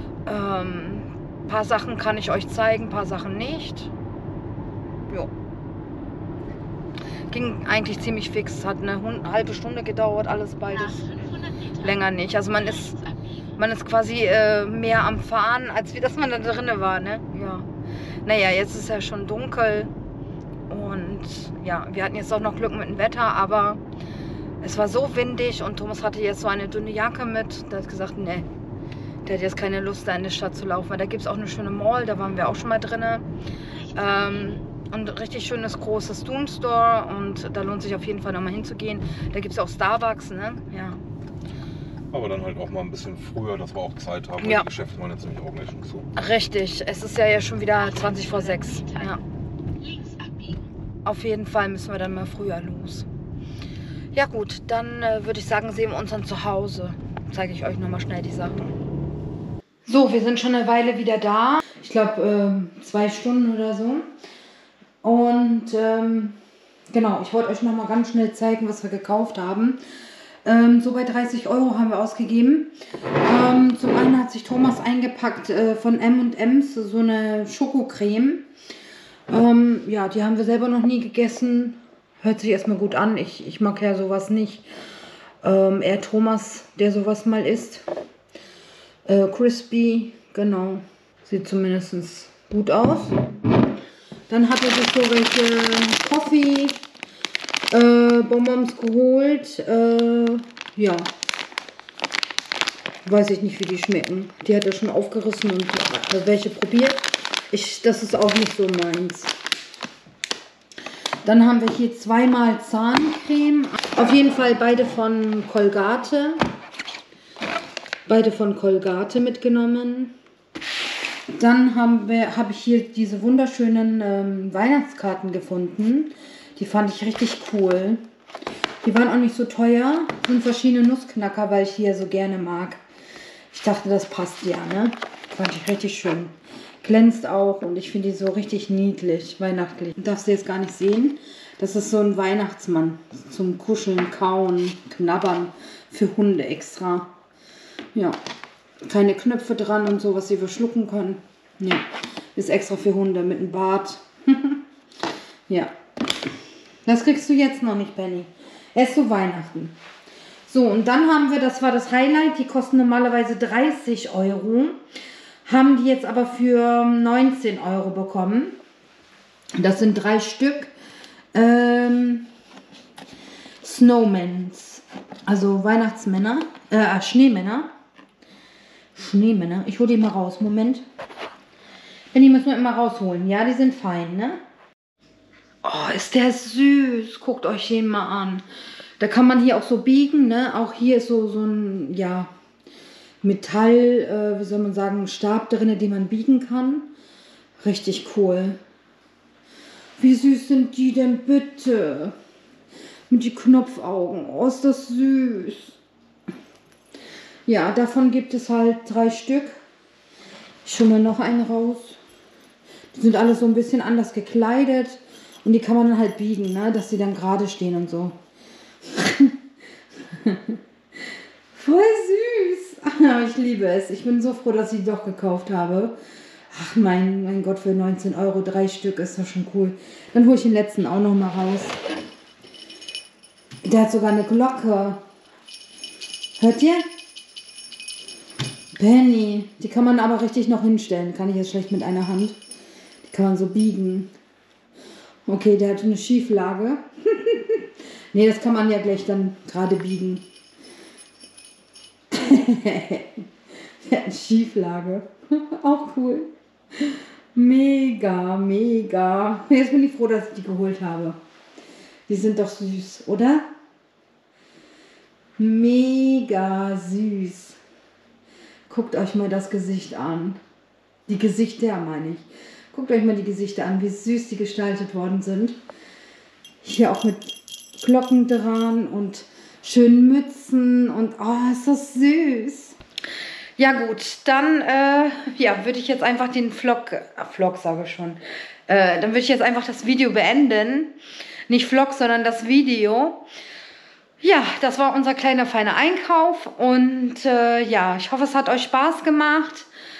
Ähm, ein paar Sachen kann ich euch zeigen, ein paar Sachen nicht. Jo. Ging eigentlich ziemlich fix, hat eine halbe Stunde gedauert, alles beides. 500 Metern Länger nicht. Also man ist man ist quasi äh, mehr am Fahren, als wie dass man da drinne war, ne? Ja. Naja, jetzt ist ja schon dunkel. Und ja, wir hatten jetzt auch noch Glück mit dem Wetter, aber Es war so windig und Thomas hatte jetzt so eine dünne Jacke mit. Der hat gesagt, nee, der hat jetzt keine Lust, da in die Stadt zu laufen. Weil da gibt es auch eine schöne Mall, da waren wir auch schon mal drin. Ähm, und ein richtig schönes großes Doom Store und da lohnt sich auf jeden Fall nochmal hinzugehen. Da gibt es auch Starbucks, ne? Ja. Aber dann halt auch mal ein bisschen früher, dass wir auch Zeit haben, Ja. die Geschäfte waren jetzt nämlich auch gleich schon zu. Richtig, es ist ja, ja schon wieder 20 vor 6. Ja. Links abbiegen. Auf jeden Fall müssen wir dann mal früher los. Ja gut, dann äh, würde ich sagen, sehen wir uns dann zu Hause. Zeige ich euch nochmal schnell die Sachen. So, wir sind schon eine Weile wieder da. Ich glaube zwei Stunden oder so. Und ähm, genau, ich wollte euch nochmal ganz schnell zeigen, was wir gekauft haben. Ähm, so bei 30 Euro haben wir ausgegeben. Ähm, zum einen hat sich Thomas eingepackt äh, von M&M's so eine Schokocreme. Ähm, ja, die haben wir selber noch nie gegessen. Hört sich erstmal gut an. Ich, ich mag ja sowas nicht. Ähm, eher Thomas, der sowas mal isst. Äh, crispy, genau. Sieht zumindest gut aus. Dann hat er sich so welche Coffee äh, Bonbons geholt. Äh, ja. Weiß ich nicht, wie die schmecken. Die hat er schon aufgerissen und äh, welche probiert. Ich, das ist auch nicht so meins. Dann haben wir hier zweimal Zahncreme. Auf jeden Fall beide von Colgate. Beide von Colgate mitgenommen. Dann habe ich hier diese wunderschönen ähm, Weihnachtskarten gefunden. Die fand ich richtig cool. Die waren auch nicht so teuer. Sind verschiedene Nussknacker, weil ich ja so gerne mag. Ich dachte, das passt ja, ne? Fand ich richtig schön. Glänzt auch und ich finde die so richtig niedlich, weihnachtlich. Darfst du jetzt gar nicht sehen. Das ist so ein Weihnachtsmann zum Kuscheln, Kauen, Knabbern für Hunde extra. Ja, keine Knöpfe dran und so, was sie verschlucken können. Ja, ist extra für Hunde mit einem Bart. ja, das kriegst du jetzt noch nicht, Penny. Erst zu Weihnachten. So, und dann haben wir, das war das Highlight, die kosten normalerweise 30 Euro. Haben die jetzt aber für 19 Euro bekommen. Das sind drei Stück. Ähm, Snowmans. Also Weihnachtsmänner. Äh, Schneemänner. Schneemänner. Ich hole die mal raus. Moment. Wenn die müssen wir immer rausholen. Ja, die sind fein, ne? Oh, ist der süß. Guckt euch den mal an. Da kann man hier auch so biegen, ne? Auch hier ist so, so ein, ja, Metall, äh, wie soll man sagen, Stab drin, den man biegen kann. Richtig cool. Wie süß sind die denn bitte? Mit die Knopfaugen. Oh, ist das süß. Ja, davon gibt es halt drei Stück. Ich hole mal noch einen raus. Die sind alle so ein bisschen anders gekleidet. Und die kann man dann halt biegen, ne? dass sie dann gerade stehen und so. Voll süß. Aber ich liebe es. Ich bin so froh, dass ich doch gekauft habe. Ach mein, mein Gott, für 19 Euro drei Stück ist doch schon cool. Dann hole ich den letzten auch noch mal raus. Der hat sogar eine Glocke. Hört ihr? Penny. Die kann man aber richtig noch hinstellen. Kann ich jetzt schlecht mit einer Hand. Die kann man so biegen. Okay, der hat eine Schieflage. nee, das kann man ja gleich dann gerade biegen. eine Schieflage. Auch cool. Mega, mega. Jetzt bin ich froh, dass ich die geholt habe. Die sind doch süß, oder? Mega süß. Guckt euch mal das Gesicht an. Die Gesichter meine ich. Guckt euch mal die Gesichter an, wie süß die gestaltet worden sind. Hier auch mit Glocken dran und schönen Mützen und oh, ist das süß. Ja gut, dann äh, ja, würde ich jetzt einfach den Vlog, äh, Vlog sage ich schon, äh, dann würde ich jetzt einfach das Video beenden. Nicht Vlog, sondern das Video. Ja, das war unser kleiner feiner Einkauf und äh, ja, ich hoffe, es hat euch Spaß gemacht.